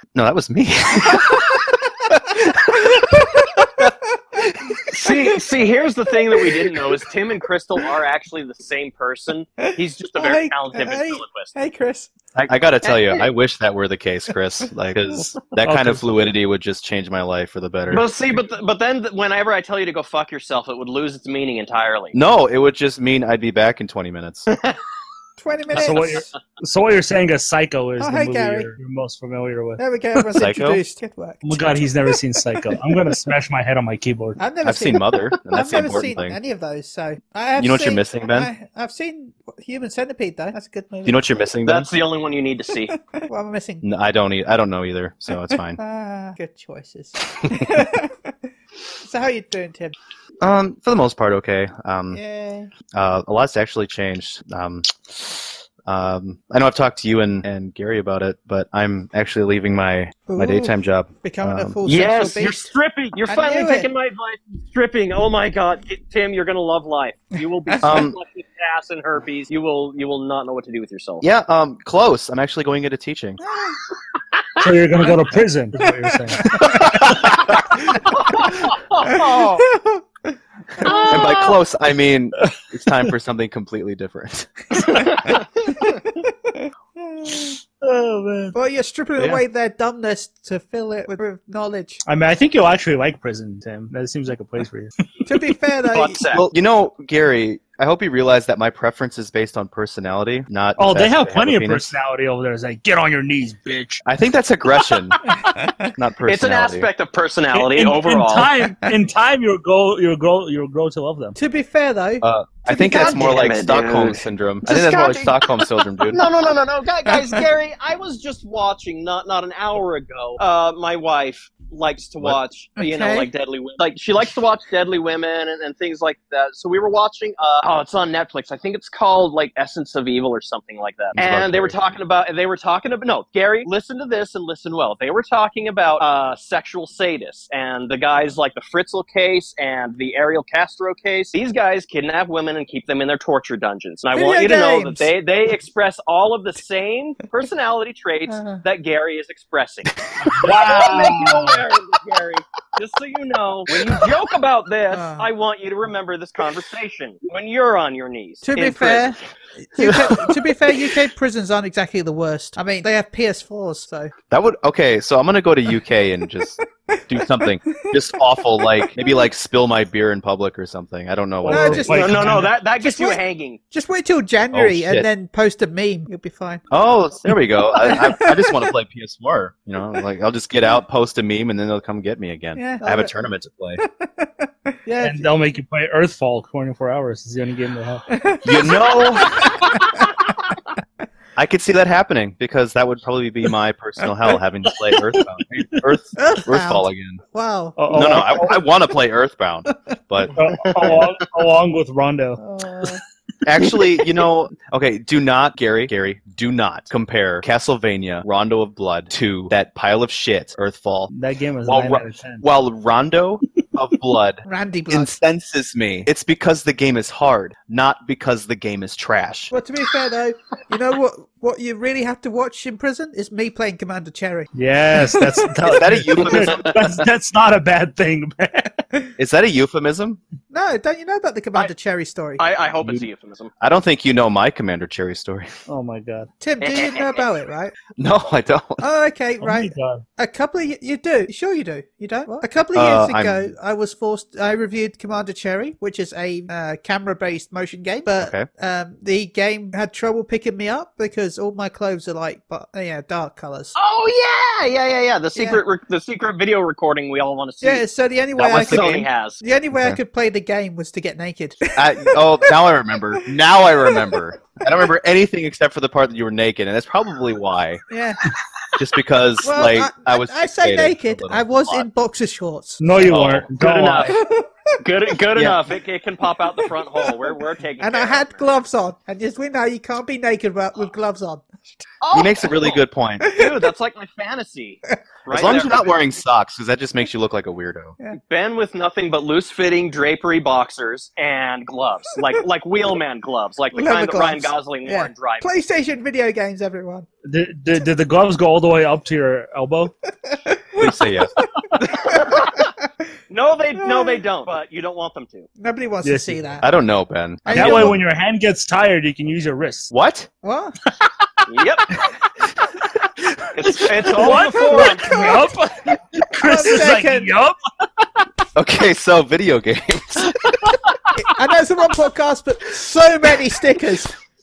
No, that was me. see, see, here's the thing that we didn't know is Tim and Crystal are actually the same person. He's just a Hey, very talented hey. ventriloquist. Hey, Chris. I, I gotta tell you, I wish that were the case, Chris. Like, 'cause that kind of Okay. fluidity would just change my life for the better. But see, but th- but then th- whenever I tell you to go fuck yourself, it would lose its meaning entirely. No, it would just mean I'd be back in 20 minutes. 20 minutes. So what you're- So what you're saying is Psycho is Oh, the hey, movie Gary. you're, you're most familiar with. There we go. Everyone's Psycho? introduced. Good work. Oh my god, he's never seen Psycho. I'm gonna smash my head on my keyboard. I've never I've seen Mother, and that's I've the never important seen thing. any of those, so I have You know what you're seen- missing, Ben? I, I've seen Human Centipede, though. That's a good movie. Do you know what you're missing, Ben? That's the only one you need to see. what am I missing? No, I don't. E- I don't know either, so it's fine. Ah, good choices. so how you doing, Tim? Um, for the most part, okay. Um, Yeah. uh, a lot's actually changed. Um, um, I know I've talked to you and, and Gary about it, but I'm actually leaving my, my Ooh, daytime job. Becoming a um, full yes, sexual you're beast. stripping. You're I finally knew taking it. my advice. Stripping. Oh my god, T- Tim, you're gonna love life. You will be Um, um, stuck with ass and herpes. You will you will not know what to do with yourself. Yeah, um, close. I'm actually going into teaching. Ah. So you're gonna go to prison. Is what you're saying. And by close, I mean it's time for something completely different. Oh man. well, you're stripping Yeah. away their dumbness to fill it with, with knowledge. I mean, I think you'll actually like prison, Tim. That seems like a place for you. to be fair, though, Butt sex. Well, you know, Gary, I hope you realize that my preference is based on personality, not. the Oh, they fact have that I plenty a of penis. personality over there. It's like, get on your knees, bitch. I think that's aggression, not personality. It's an aspect of personality In- in, overall. In time, in time, you'll go, you'll grow, you'll grow to love them. to be fair, though, Uh, I think that's God more damn like it, dude. Stockholm syndrome. I think that's more like Stockholm syndrome, dude. No, no, no, no, no, Guy- guys, Gary. I was just watching not not an hour ago. Uh, my wife likes to What? watch, you know, Okay. like Deadly Women. Like she likes to watch Deadly Women and, and things like that. So we were watching. Uh, oh, it's on Netflix. I think it's called like Essence of Evil or something like that. It's about And they were Gary. talking about. They were talking about. No, Gary, listen to this and listen well. They were talking about uh, sexual sadists and the guys like the Fritzl case and the Ariel Castro case. These guys kidnap women and keep them in their torture dungeons. And I Video want you to know that games. they they, they express all of the same personality traits Uh. that Gary is expressing. Wow. Gary, just so you know, when you joke about this, Uh. I want you to remember this conversation when you're on your knees. To be in fair, prison. UK, to be fair, UK prisons aren't exactly the worst. I mean, they have PS4s, so That would okay. So I'm gonna go to UK and just do something just awful, like maybe like spill my beer in public or something. I don't know what. No, it just- is. Wait, no, no, no, that that Just gets you wait. hanging. just wait till January Oh, shit. and then post a meme. You'll be fine. oh, there we go. I, I, I just want to play PS4. You know, like I'll just get out, post a meme, and then they'll come get me again. Yeah. I have a tournament to play. Yeah. And they'll make you play Earthfall 24 hours. It's the only game they have. You know. I could see that happening because that would probably be my personal hell having to play Earthbound, Earth, Earthfall again. Wow. Oh, No, no, I, I want to play Earthbound, but oh, along, along with Rondo. Uh, Actually, you know, okay, do not, Gary, Gary, do not compare Castlevania Rondo of Blood to that pile of shit, Earthfall. That game is Well, 9 Ro- out of 10. While Rondo of Blood Randy Blood. incenses me, it's because the game is hard, not because the game is trash. Well, to be fair though, you know what? What you really have to watch in prison is me playing Commander Cherry. Yes, that's Is that a euphemism? that's, that's not a bad thing. man. Is that a euphemism? No, don't you know about the Commander Cherry story? I, I hope it's a euphemism. I don't think you know my Commander Cherry story. Oh my god. Tim, do you know about it, right? No, I don't. Oh, okay, Oh right. my god. A couple of y- you do sure you do you don't a couple of Uh, years I'm- ago I was forced I reviewed Commander Cherry which is a uh, camera based motion game but Okay. um, the game had trouble picking me up because all my clothes are like but yeah dark colors Oh yeah, yeah, yeah, yeah. The secret, rec the secret video recording we all want to see. yeah so the only way that I one could Sony has. the only way I Okay. could play the the game was to get naked. I, oh, now I remember. Now I remember. I don't remember anything except for the part that you were naked, and that's probably why. yeah. Just because, Well, like, I, I, was. I say fixated naked. a little I was lot. in boxer shorts. No, you Oh, weren't. good Don't enough. lie. Good, good Yeah. enough. It, it can pop out the front hole. We're we're taking. And care I of had it. gloves on. And just we know you can't be naked with with gloves on. He makes a really good point. Oh, Dude, that's like my fantasy. Right as long as there. you're not wearing socks, because that just makes you look like a weirdo. Ben with nothing but loose fitting drapery boxers and gloves, like like wheelman gloves, like the Leather kind that Ryan gloves. Gosling Yeah. wore in Drive. PlayStation video games, everyone. Did, did, did the gloves go all the way up to your elbow? Please say yes. No, they no they don't. But you don't want them to. Nobody wants Yes, to see you- that. I don't know, Ben. I that know- way, when your hand gets tired, you can use your wrist. What? What? Yep. it's, it's all What? before. I'm Yup. Chris One is like, second. yup. Okay, so video games. I know it's a one podcast, but so many stickers.